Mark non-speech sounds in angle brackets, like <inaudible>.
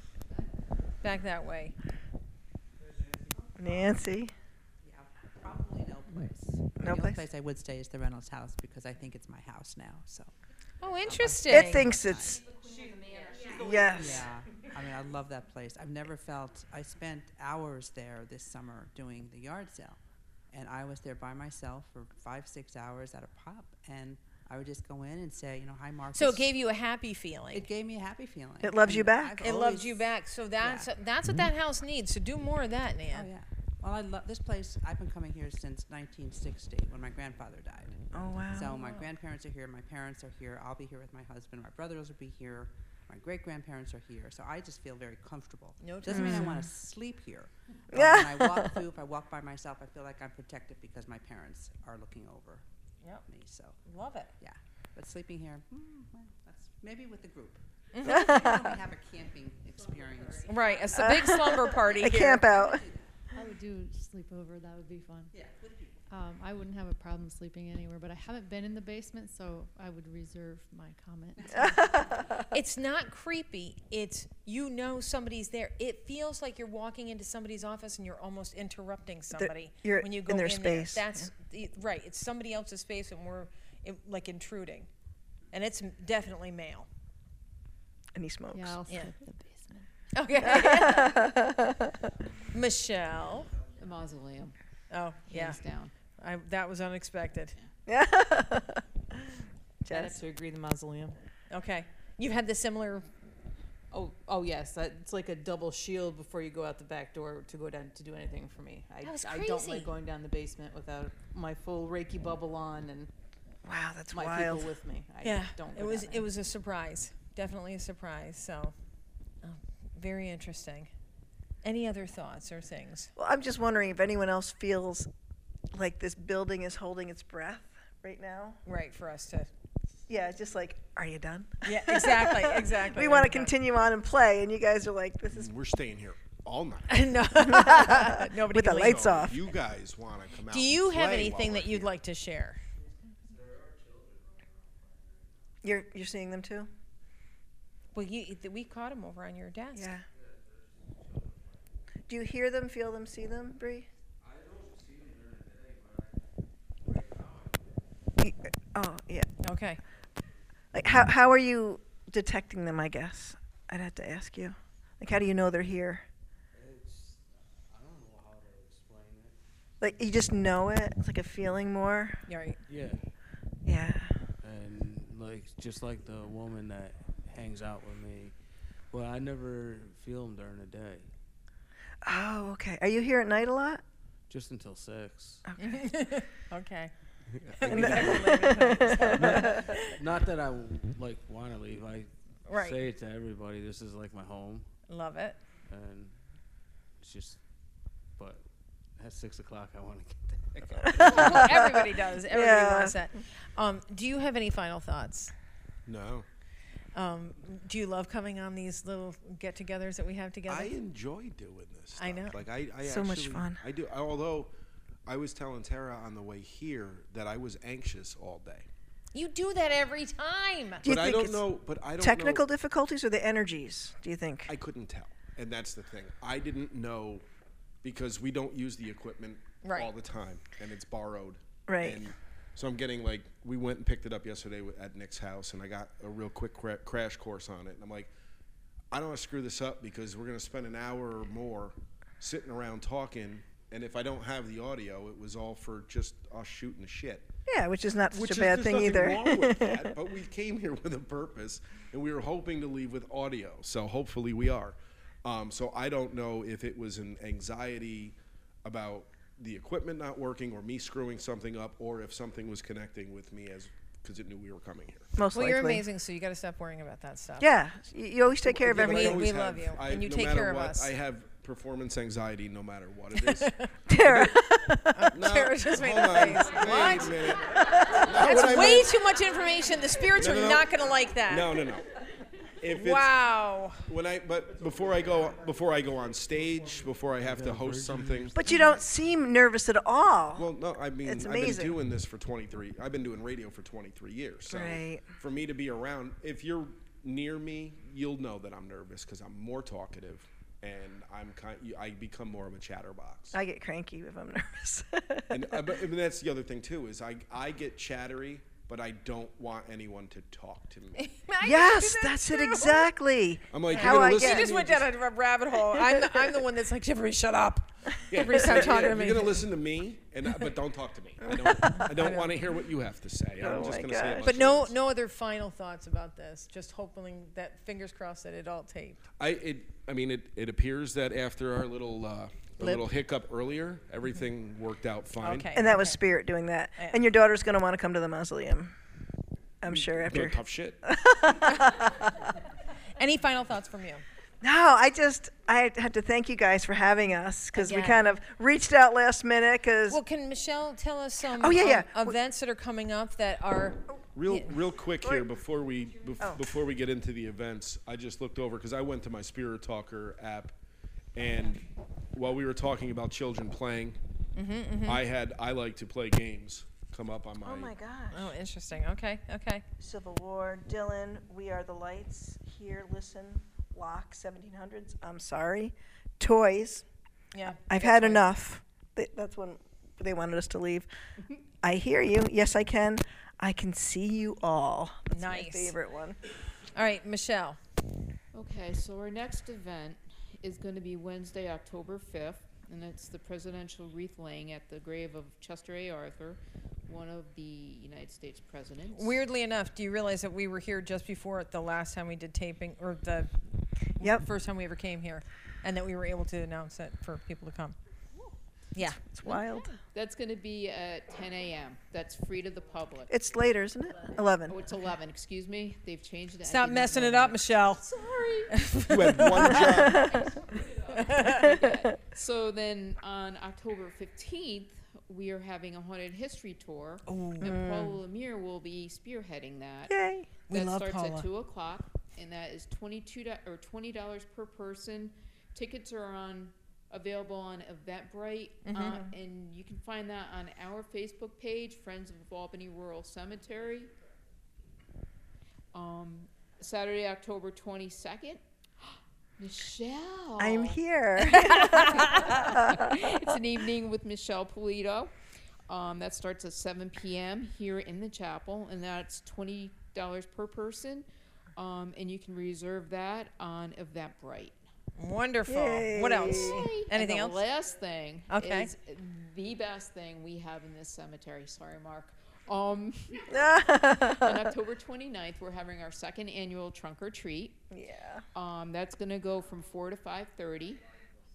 Back that way. Nancy. Probably no place. No the place? only place I would stay is the Reynolds house because I think it's my house now. So. Oh, interesting. It thinks it's. Yes. Yeah. I mean, I love that place. I've never felt. I spent hours there this summer doing the yard sale, and I was there by myself for five, six hours at a pop, and I would just go in and say, you know, hi, Marcus. So it gave you a happy feeling. It gave me a happy feeling. It loves you And back. Mm-hmm. I've It always- loved you back. So that's that's what that house needs. So do more of that, Nan. Oh yeah. <laughs> Well, I love this place. I've been coming here since 1960 when my grandfather died. Oh wow. So my grandparents are here. My parents are here. I'll be here with my husband. My brothers will be here. My great grandparents are here. So I just feel very comfortable. No Doesn't mean I tourism. want to sleep <laughs> here. But when I walk through, if I walk by myself, I feel like I'm protected because my parents are looking over Yep. me. So love it. Yeah. But sleeping here, mm, well, that's maybe with the <laughs> group. we Mhm. have a camping experience. Right, a s- big slumber <laughs> <laughs> party A here. camp out. I would do sleepover. That would be fun. Yeah, with people. Um, I wouldn't have a problem sleeping anywhere, but I haven't been in the basement, so I would reserve my comment. <laughs> <laughs> It's not creepy. It's you know somebody's there. It feels like you're walking into somebody's office and you're almost interrupting somebody you're when you in go their there. space, That's the, right. It's somebody else's space and we're it, like intruding, and it's m- definitely male. And he smokes. Yeah, I'll Yeah. skip the basement. <laughs> Okay. <laughs> Michelle. The mausoleum. Oh, yeah. Hands down. I, that was unexpected. <laughs> I'd have to agree the mausoleum. Okay. You've had the similar. Oh, oh yes, that, it's like a double shield before you go out the back door to go down to do anything for me. I, That was I don't crazy. like going down the basement without my full Reiki bubble on and Wow, that's my wild. people with me. I yeah, don't. it go was down it was a surprise, definitely a surprise. So, Oh. um, very interesting. Any other thoughts or things? Well, I'm just wondering if anyone else feels like this building is holding its breath right now. Right for us to. Yeah, just like, are you done? Yeah, <laughs> exactly, exactly. we want Are to you done? continue on and play, and you guys are like, this is. We're staying here all night. <laughs> no, <laughs> Nobody with the can leave. lights off. You guys want to come out. Do you and have play anything while that you'd like to share? You're you're seeing them too. Well, you we caught him over on your desk. Yeah. Do you hear them, feel them, see them, Bree? Y- <laughs> Oh yeah. Okay. Like how how are you detecting them? I guess I'd have to ask you. Like how do you know they're here? Like you just know it. It's like a feeling more. Right. Yeah. Yeah. And like just like the woman that hangs out with me, well, I never feel them during the day, Oh, okay. Are you here at night a lot? just <laughs> until six. Okay. <laughs> okay. <laughs> Like, <laughs> not, not that I like want to leave. I Right. say it to everybody. This is like my home, Love it. and it's just. But at six o'clock, I want to <laughs> get the heck <laughs> out. Everybody does. Everybody Yeah. wants that. Um, do you have any final thoughts? No. Um, do you love coming on these little get-togethers that we have together? I enjoy doing this. Stuff. I know. Like I, I So much actually- fun. I do. Although, I was telling Tara on the way here that I was anxious all day. You do that every time. but I don't know. But I don't Technical know. difficulties or the energies? Do you think? I couldn't tell, and that's the thing. I didn't know because we don't use the equipment Right. all the time, and it's borrowed. Right. And so I'm getting like we went and picked it up yesterday wi- at Nick's house, and I got a real quick cra- crash course on it, and I'm like, I don't want to screw this up because we're gonna spend an hour or more sitting around talking. And if I don't have the audio, it was all for just us shooting the shit. Yeah, which is not such Which a is- bad there's thing nothing either. wrong <laughs> with that, but we came here with a purpose, and we were hoping to leave with audio. So hopefully we are. Um, so I don't know if it was an anxiety about the equipment not working, or me screwing something up, or if something was connecting with me as because it knew we were coming here. Most well, you're likely. amazing, so you got to stop worrying about that stuff. Yeah, you- you always take care of Yeah, but I everything. always We love have- you, I- and you no take matter care of what, us. <laughs> I have performance anxiety no matter what it is. Tara. <laughs> No, Tara just made a hold on, face. wait a What? minute. That's what I way meant- too much information. The spirits No, no, are no. not going to like that. No, no, no. If it's- Wow. When I but before I go before I go on stage before I have to host something. But you don't seem nervous at all. Well, no, I mean It's I've been amazing. doing this for 23. I've been doing radio for 23 years. So Right. for me to be around, if you're near me, you'll know that I'm nervous because I'm more talkative and I'm kind. I become more of <laughs> a chatterbox. I get cranky if I'm nervous. and I, but, I mean, that's the other thing too is I I get chattery, but I don't want anyone to talk <laughs> to me. yes, that's it exactly. I'm like, how you're I gonna get. listen You just went down a r- rabbit hole. I'm the, I'm the one that's like, everybody shut up. Everybody stop <laughs> Yeah, talking to You're me. gonna listen to me, and uh, but don't talk to me. I don't. <laughs> I don't want to hear what you have to say. I'm Oh just my gonna say. a bunch But of no, words. no other final thoughts about this. Just hoping that fingers crossed that it all taped. I it. I mean, it. It appears that after our little. Uh, the Lip. little hiccup earlier, everything worked out fine. and that was spirit doing that. And your daughter's going to want to come to the mausoleum. I'm sure No after. tough shit. Any final thoughts from you? No, I just I had to thank you guys for having us because we Again. kind of reached out last minute because Well, can Michelle tell us some Oh, yeah, um, yeah. events that are coming up that are Real, real quick here before we bef- Oh. before we get into the events, I just looked over because I went to my Spirit Talker app, and while we were talking about children playing, Mhm, mhm. I had I like to play games come up on my. Mm-hmm. oh my gosh, Oh, interesting. Okay, okay. Civil War, Dylan, We Are the Lights, Here, Listen, Lock, 1700s. I'm sorry, toys. Yeah. I've had enough. Th- That's when they wanted us <laughs> to leave. I hear you. Yes, I can. I can see you all. That's my Nice. favorite one. All right, Michelle. Okay, so our next event is going to be Wednesday, October 5th, and it's the presidential wreath laying at the grave of Chester A. Arthur, one of the United States presidents. Weirdly enough, do you realize that we were here just before the last time we did taping, or the first time we ever came here, and that we were able to announce it for people to come? Yeah. It's wild. That's going to be at 10 a.m. That's free to the public. It's later, isn't it? 11. Oh, it's 11. Excuse me. They've changed it. Stop messing it up, Michelle. <laughs> Sorry. You had one <laughs> <laughs> job. so then on October 15th, we are having a haunted history tour, and Mm. Paula Lemire will be spearheading that. Yay. We That love starts Paula. at two o'clock, and that is twenty-two do- or twenty dollars per person. Tickets are on available on Eventbrite, uh, Mhm. and you can find that on our Facebook page, Friends of Albany Rural Cemetery. Um, Saturday, October twenty-second. <gasps> Michelle, I'm here. <laughs> it's an evening with Michelle Polito. Um, that starts at 7 p.m. here in the chapel, and that's $20 per person. Um, and you can reserve that on Eventbrite. Wonderful. What else? Yay. Anything and else? the Last thing. Okay. Is the best thing we have in this cemetery. Sorry, Mark. <laughs> Um, on October 29th, we're having our second annual trunk or treat. Yeah. Um, that's going to go from 4 to 5:30.